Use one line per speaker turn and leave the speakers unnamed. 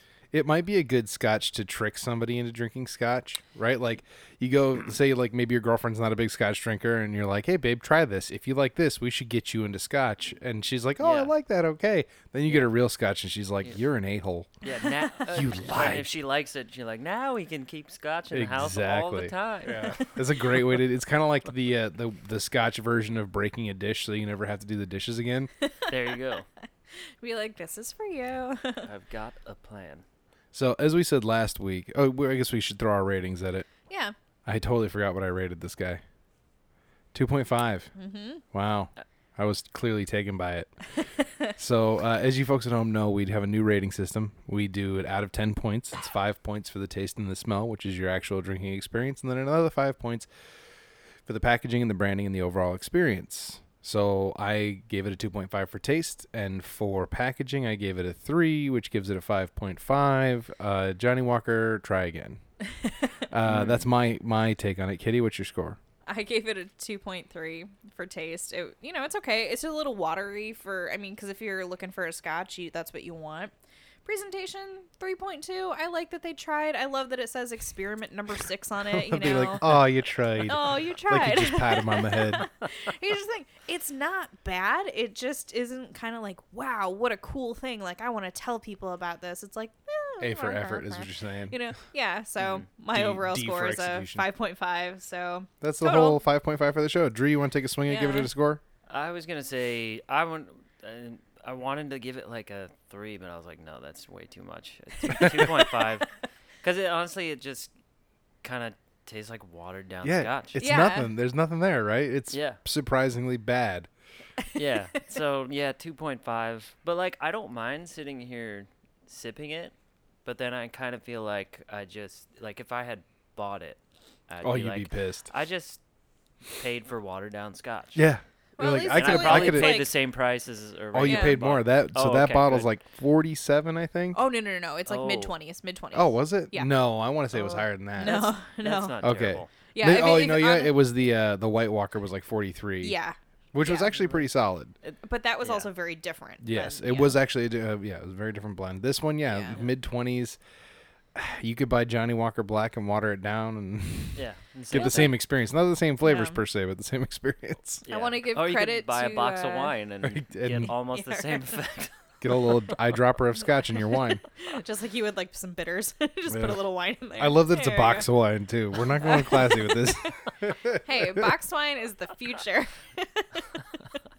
it might be a good scotch to trick somebody into drinking scotch, right? Like you go say like maybe your girlfriend's not a big scotch drinker, and you're like, hey babe, try this. If you like this, we should get you into scotch. And she's like, oh, I
Yeah.
like that. Okay. Then you get a real scotch, and she's like, you're an a hole.
Yeah, now
You
And
lied.
if she likes it, she's like, now we can keep Scotch in the house all
Exactly.
the time.
That's a great way to. It's kind of like the uh, the the Scotch version of breaking a dish, so you never have to do the dishes again.
There you go.
Be like, this is for you.
I've got a plan.
So as we said last week, oh, well, I guess we should throw our ratings at it.
yeah.
I totally forgot what I rated this guy. Two point five. Wow, I was clearly taken by it. so uh, as you folks at home know, we'd have a new rating system. We do it out of ten points. It's five points for the taste and the smell, which is your actual drinking experience, and then another five points for the packaging and the branding and the overall experience. So I gave it a 2.5 for taste, and for packaging, I gave it a 3, which gives it a 5.5. Uh, Johnny Walker, try again. uh, that's my my take on it. Kitty, what's your score?
I gave it a 2.3 for taste. It, you know, it's okay. It's a little watery for, I mean, because if you're looking for a scotch, you, that's what you want. Presentation 3.2. I like that they tried. I love that it says experiment number six on it. You
I'd be
know,
like, oh, you tried.
oh, you
Like
tried.
you just pat him on the head.
Here's the thing. It's not bad. It just isn't kind of like, wow, what a cool thing. Like, I want to tell people about this. It's like, eh,
A for
eh,
effort
eh,
is
eh.
what you're saying.
You know, yeah. So my
D-
overall
D
score
for
is a
execution.
5.5. So
That's the whole
total.
5.5 for the show. Drew, you want to take a swing at giving
Yeah.
it a score?
I was gonna say I want. I- I wanted to give it like a three, but I was like, no, that's way too much. Two point five, because it honestly it just kind of tastes like watered down
yeah,
scotch.
it's
Yeah.
nothing. There's nothing there, right? It's
Yeah.
surprisingly bad.
yeah. So yeah, two point five. But like, I don't mind sitting here sipping it, but then I kind of feel like I just like if I had bought it, I'd
oh,
be
you'd
like,
be pissed.
I just paid for watered down scotch.
Yeah.
Well,
You're
at
like,
least
I
it's
could,
And I
only
I
probably
could,
like-
paid the same price as. a
oh, you
regular
Yeah.
paid
bottle.
more. That so
Oh,
that
okay,
bottle's
good.
like forty-seven, I think.
Oh no no no! It's like
Oh.
mid twenties, mid twenties.
Oh, was it?
Yeah.
No, I want to say it was
Oh.
higher than that.
no
that's-
no.
That's not
Okay.
terrible.
Yeah,
They-
if
oh,
it-
no,
if
yeah,
on-
it was the uh, the White Walker was like forty-three.
yeah,
Which was
yeah.
actually pretty solid.
but that was
Yeah.
also very different.
Yes,
than-
it
yeah.
was actually a di- uh, yeah, it was a very different blend. This one, yeah,
Yeah.
mid twenties. You could buy Johnny Walker Black and water it down and
Yeah. and
get the
thing.
same experience. Not the same flavors
Yeah.
per se, but the same experience.
I wanna give
or you could
credit
buy
to,
a box
uh,
of wine and,
Right, and-
get almost
Yeah,
the same
right.
effect.
Get a little eyedropper of scotch in your wine.
just like you would like some bitters. just
Yeah.
put a little wine in there.
I love that it's a
There
box
you
of wine too. We're not going classy with this.
go. hey, box wine is the future.